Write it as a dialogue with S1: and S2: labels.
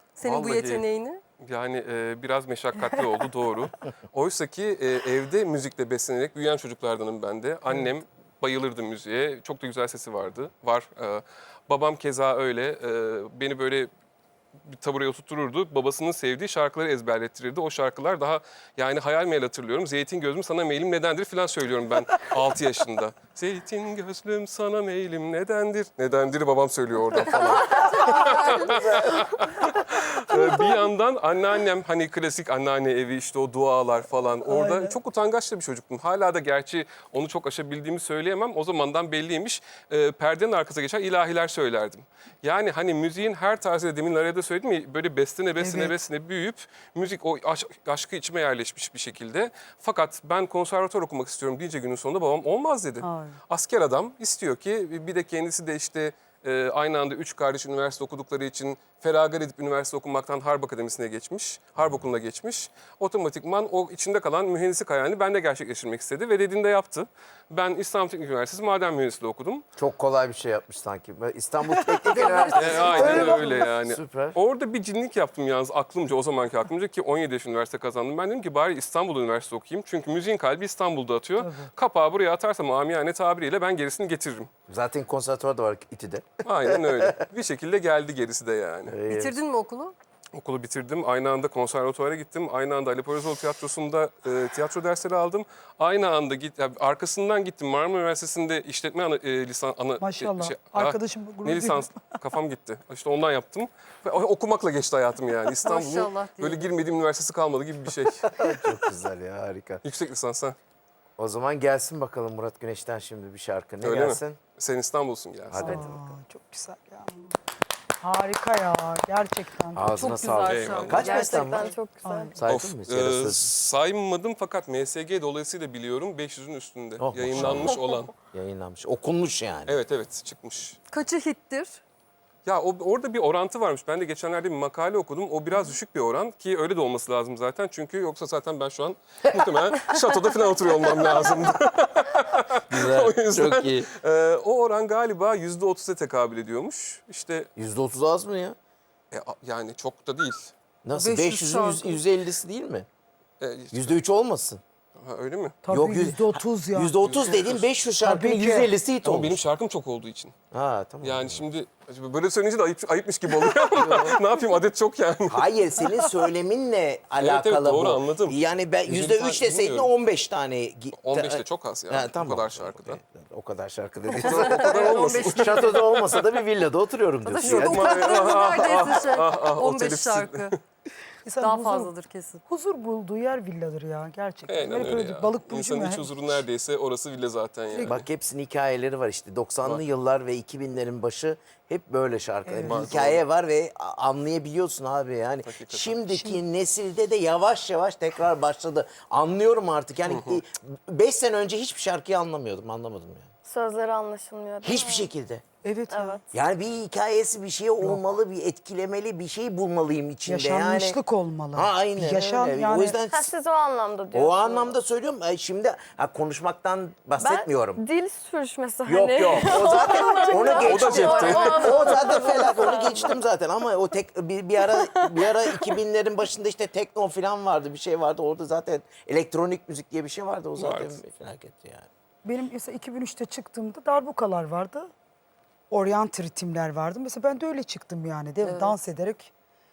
S1: Senin bu
S2: Vallahi-
S1: yeteneğini?
S2: Yani e, biraz meşakkatli oldu doğru. Oysa ki e, evde müzikle beslenerek büyüyen çocuklardanım ben de. Annem bayılırdı müziğe. Çok da güzel sesi vardı. Var. E, babam keza öyle. E, beni böyle bir tabureye oturtururdu. Babasının sevdiği şarkıları ezberlettirirdi. O şarkılar daha yani hayal meyil hatırlıyorum. Zeytin gözlüm sana meylim nedendir falan söylüyorum ben 6 yaşında. Zeytin gözlüm sana meylim nedendir? Nedendir babam söylüyor orada falan. Ee, bir yandan anneannem hani klasik anneanne evi işte o dualar falan orada
S3: Aynen.
S2: çok utangaç da bir çocuktum. Hala da gerçi onu çok aşabildiğimi söyleyemem. O zamandan belliymiş. Ee, perdenin arkasına geçer ilahiler söylerdim. Yani hani müziğin her tarzıyla demin araya da söyledim ya böyle beslene beslene
S3: Evet.
S2: beslene büyüyüp müzik o aş- aşkı içime yerleşmiş bir şekilde. Fakat ben konservatuar okumak istiyorum deyince günün sonunda babam olmaz dedi.
S3: Aynen.
S2: Asker adam istiyor ki bir de kendisi de işte e, aynı anda üç kardeş üniversite okudukları için feragat edip üniversite okumaktan Harp Akademisi'ne geçmiş. Harp Okulu'na geçmiş. Otomatikman o içinde kalan mühendislik hayalini bende gerçekleştirmek istedi ve dediğinde yaptı. Ben İstanbul Teknik Üniversitesi Maden Mühendisliği okudum.
S4: Çok kolay bir şey yapmış sanki. İstanbul Teknik Üniversitesi.
S2: E, aynen öyle yani.
S4: Süper.
S2: Orada bir cinlik yaptım yalnız aklımca o zamanki aklımca ki 17 yaş üniversite kazandım. Ben dedim ki bari İstanbul Üniversitesi okuyayım. Çünkü müziğin kalbi İstanbul'da atıyor. Kapağı buraya atarsam amiyane tabiriyle ben gerisini getiririm.
S4: Zaten konservatuvar da var İTÜ'de.
S2: Aynen öyle. bir şekilde geldi gerisi de yani.
S1: Bitirdin mi okulu?
S2: Okulu bitirdim. Aynı anda konservatuvara gittim. Aynı anda Ali Poyrazoğlu Tiyatrosu'nda e, tiyatro dersleri aldım. Aynı anda git, yani arkasından gittim Marmara Üniversitesi'nde işletme ana, e, lisan ana
S3: Maşallah.
S2: şey- ah,
S3: Arkadaşım gurur
S2: ne lisans kafam gitti. İşte ondan yaptım. Ve o- okumakla geçti hayatım yani. İstanbul'un
S1: Maşallah
S2: böyle
S1: diyelim.
S2: girmediğim üniversitesi kalmadı gibi bir şey.
S4: Çok güzel ya harika.
S2: Yüksek lisans ha.
S4: O zaman gelsin bakalım Murat Güneş'ten şimdi bir şarkı. Ne
S2: Öyle mi?
S4: gelsin?
S2: Sen İstanbul'sun gelsin.
S4: Hadi.
S3: Aa, çok güzel ya. Harika ya gerçekten.
S4: Ağzına
S1: Çok
S4: sağlık.
S1: güzel
S2: Eyvallah.
S4: Kaç
S1: Gerçekten
S4: var?
S1: çok güzel.
S4: Saydın
S2: Of,
S4: mı?
S2: e, saymadım fakat MSG dolayısıyla biliyorum 500'ün üstünde
S4: Oh,
S2: yayınlanmış olan.
S4: Yayınlanmış. Okunmuş yani.
S2: Evet evet çıkmış.
S1: Kaçı hittir?
S2: Ya o, orada bir orantı varmış. Ben de geçenlerde bir makale okudum. O biraz düşük bir oran ki öyle de olması lazım zaten. Çünkü yoksa zaten ben şu an muhtemelen şatoda falan oturuyor olmam lazım.
S4: Güzel.
S2: O yüzden-
S4: Çok iyi.
S2: Ee, o oran galiba %30'a tekabül ediyormuş. İşte
S4: Yüzde otuz az mı ya?
S2: e, a- yani çok da değil.
S4: Nasıl?
S1: 500
S4: 500'ün
S1: şarkı.
S4: yüzde ellisi değil mi?
S2: E,
S4: Yüzde üç olmasın.
S2: Ha, öyle mi?
S3: Tabii
S4: Yok, yüz-
S3: yüzde otuz ya.
S4: Yüzde otuz dediğin 500 şarkının
S3: Tabii ki.
S4: 150'si hit
S2: Ama
S4: olmuş.
S2: benim şarkım çok olduğu için.
S4: Ha tamam.
S2: Yani şimdi acaba böyle söyleyince de ayıp, ayıpmış gibi oluyor ama ne yapayım adet çok yani.
S4: Hayır senin söyleminle alakalı
S2: evet, doğru,
S4: bu.
S2: anladım.
S4: Yani ben
S2: Yüzde
S4: yüzde
S2: bir
S4: üç deseydin
S2: bilmiyorum.
S4: 15 tane. gi-
S2: 15 de çok az ya.
S4: Ha,
S2: Bu kadar şarkıda.
S4: O kadar şarkı dedi.
S2: O kadar olmasın.
S4: Şatoda olmasa da bir villada oturuyorum diyorsun.
S1: şurada
S4: yani.
S1: uzaklığımız neredeyse şey.
S2: ah, o
S1: 15
S2: telifsiz.
S1: şarkı.
S3: İnsan
S1: Daha
S3: huzur-
S1: fazladır kesin.
S3: Huzur bulduğu yer villadır ya gerçekten.
S2: Aynen
S3: Hep
S2: öyle ya.
S3: Balık burcu
S2: İnsanın
S3: mu?
S2: iç huzuru neredeyse orası bile zaten yani.
S4: Bak hepsinin hikayeleri var işte. 90'lı
S2: Var.
S4: yıllar ve 2000'lerin başı hep böyle şarkılar.
S3: Evet.
S4: Bir hikaye var ve anlayabiliyorsun abi yani.
S2: Hakikaten.
S4: Şimdiki nesilde de yavaş yavaş tekrar başladı. Anlıyorum artık. Yani 5 sene önce hiçbir şarkıyı anlamıyordum. Anlamadım yani.
S5: Sözleri anlaşılmıyor. değil
S4: Hiçbir
S5: mi?
S4: şekilde.
S3: Evet, ya.
S5: Evet.
S4: Yani bir hikayesi bir şey olmalı, bir etkilemeli bir şey bulmalıyım içinde.
S3: Yaşanmışlık
S4: yani.
S3: olmalı.
S4: Ha aynen
S3: Yaşam
S4: öyle.
S3: yani
S4: O yüzden
S5: Ha, siz o anlamda diyorsunuz.
S4: o anlamda söylüyorum. Ay, Şimdi ha, konuşmaktan bahsetmiyorum.
S5: Ben dil sürüşmesi hani.
S4: Yok yok. O zaten onu geçtim.
S2: cepte.
S4: o zaten felak. Onu geçtim zaten ama o tek bir, bir ara bir ara 2000'lerin başında işte tekno falan vardı. Bir şey vardı. Orada zaten elektronik müzik diye bir şey vardı. O zaten
S2: Vardı.
S4: felaketti yani.
S3: Benim mesela 2003'te çıktığımda darbukalar vardı. Orient ritimler vardı. Mesela ben de öyle çıktım yani. De, Dans ederek